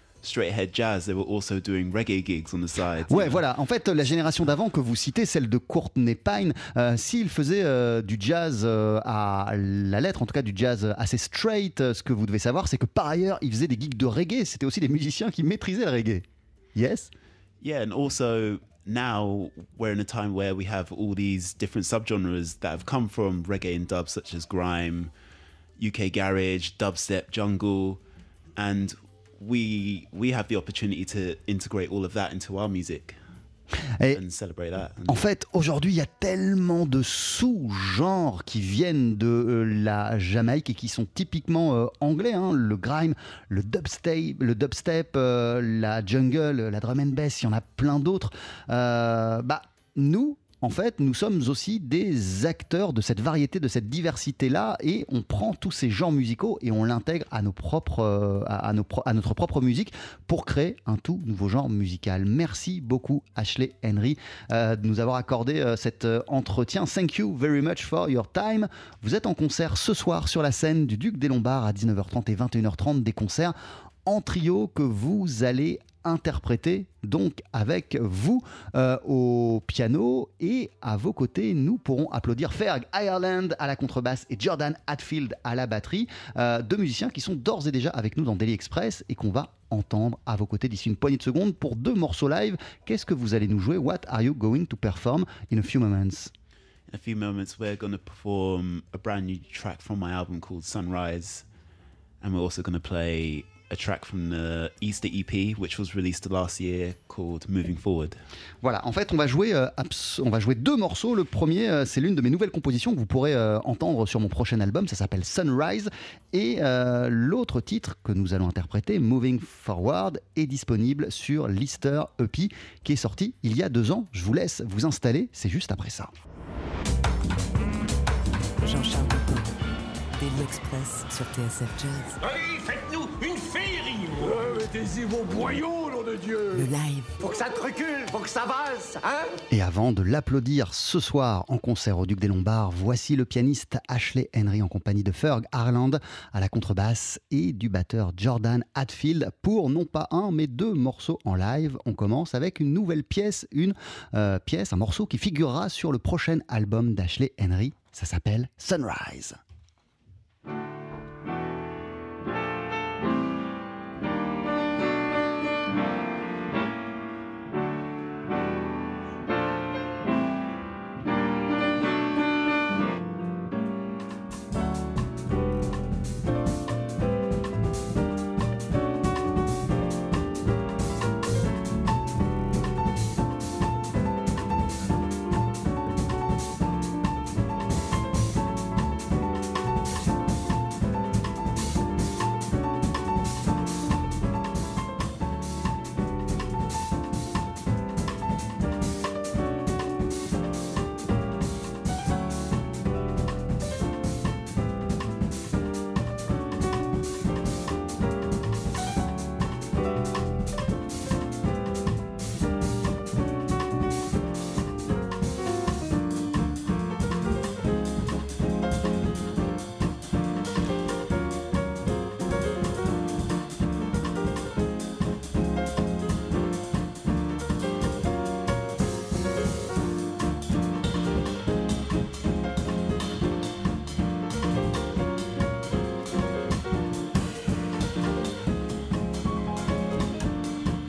straight ahead jazz, they were also doing reggae gigs on the side. Ouais, voilà. En fait, la génération d'avant que vous citez, celle de Courtney Pine, euh, s'il faisait euh, du jazz euh, à la lettre, en tout cas du jazz assez straight, euh, ce que vous devez savoir, c'est que par ailleurs, il faisait des gigs de reggae. C'était aussi des musiciens qui maîtrisaient le reggae. Yes? Yeah, and also now we're in a time where we have all these different subgenres that have come from reggae and dub, such as grime, UK garage, dubstep, jungle, and we we have the opportunity to integrate all of that into our music Et and celebrate that. En fait, aujourd'hui, il y a tellement de sous-genres qui viennent de euh, la Jamaïque et qui sont typiquement euh, anglais. hein. Le grime, le dubstep, le dubstep euh, la jungle, la drum and bass, il y en a plein d'autres. Bah, nous, en fait, nous sommes aussi des acteurs de cette variété, de cette diversité-là, et on prend tous ces genres musicaux et on l'intègre à, nos propres, euh, notre propre musique pour créer un tout nouveau genre musical. Merci beaucoup, Ashley Henry, euh, de nous avoir accordé euh, cet entretien. Thank you very much for your time. Vous êtes en concert ce soir sur la scène du Duc des Lombards à 19h30 et 21h30, des concerts en trio que vous allez interpréter donc avec vous euh, au piano. Et à vos côtés nous pourrons applaudir Ferg Ireland à la contrebasse et Jordan Hatfield à la batterie euh, deux musiciens qui sont d'ores et déjà avec nous dans Daily Express et qu'on va entendre à vos côtés d'ici une poignée de secondes pour deux morceaux live. Qu'est-ce que vous allez nous jouer? What are you going to perform in a few moments? In a few moments, we're going to perform a brand new track from my album called Sunrise, and we're also going to play a track from the Easter EP, which was released last year, called Moving Forward. Voilà, en fait, on va jouer, euh, on va jouer deux morceaux. Le premier, euh, c'est l'une de mes nouvelles compositions que vous pourrez euh, entendre sur mon prochain album. Ça s'appelle Sunrise. Et euh, l'autre titre que nous allons interpréter, Moving Forward, est disponible sur Lister EP, qui est sorti il y a deux ans. Je vous laisse vous installer. C'est juste après ça. Jean-Charles Daily Express sur TSF Jazz. Allez, faites-nous une Mettez-y vos boyaux, nom de Dieu Le live, Faut que ça te recule, faut que ça valse, hein Et avant de l'applaudir ce soir en concert au Duc des Lombards, voici le pianiste Ashley Henry en compagnie de Ferg Harland à la contrebasse et du batteur Jordan Hatfield pour non pas un mais deux morceaux en live. On commence avec une nouvelle pièce, une euh, pièce, un morceau qui figurera sur le prochain album d'Ashley Henry. Ça s'appelle. Sunrise